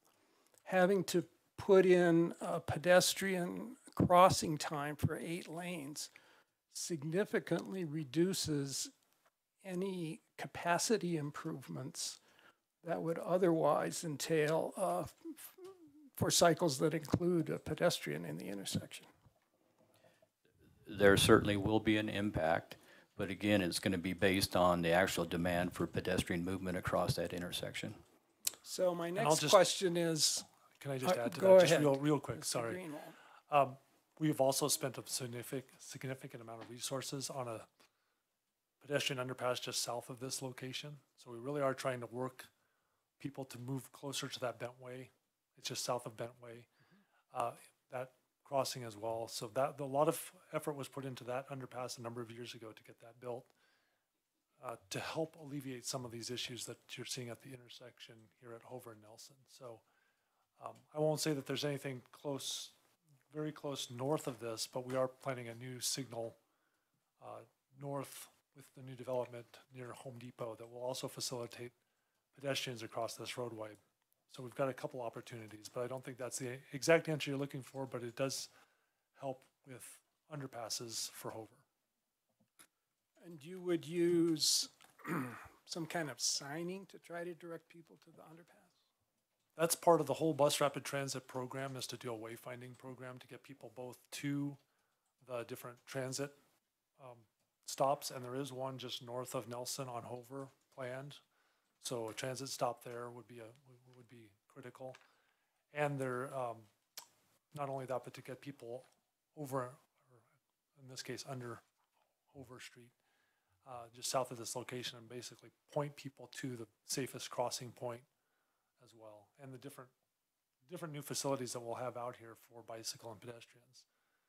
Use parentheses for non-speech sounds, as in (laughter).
having to put in a pedestrian crossing time for eight lanes significantly reduces any capacity improvements that would otherwise entail uh, for cycles that include a pedestrian in the intersection? There certainly will be an impact, but again, it's going to be based on the actual demand for pedestrian movement across that intersection. So my next just- question is, Can I just Uh, add to go that, just real, real quick, Mr. sorry. Um, we've also spent a significant, significant amount of resources on a pedestrian underpass just south of this location. So we really are trying to work people to move closer to that Bentway. It's just south of Bentway. Uh, that crossing as well. So that, a lot of effort was put into that underpass a number of years ago to get that built. Uh, to help alleviate some of these issues that you're seeing at the intersection here at Hover and Nelson. So, um, I won't say that there's anything close, very close north of this, but we are planning a new signal uh, north with the new development near Home Depot that will also facilitate pedestrians across this roadway. So we've got a couple opportunities, but I don't think that's the exact answer you're looking for, but it does help with underpasses for Hover. And you would use (clears throat) some kind of signing to try to direct people to the underpass? That's part of the whole bus rapid transit program is to do a wayfinding program to get people both to the different transit um, stops, and there is one just north of Nelson on Hover planned. So a transit stop there would be a, would- would be critical. And there, um, not only that, but to get people over, or in this case, under Hover Street, uh, just south of this location, and basically point people to the safest crossing point as well, and the different, different new facilities that we'll have out here for bicycle and pedestrians.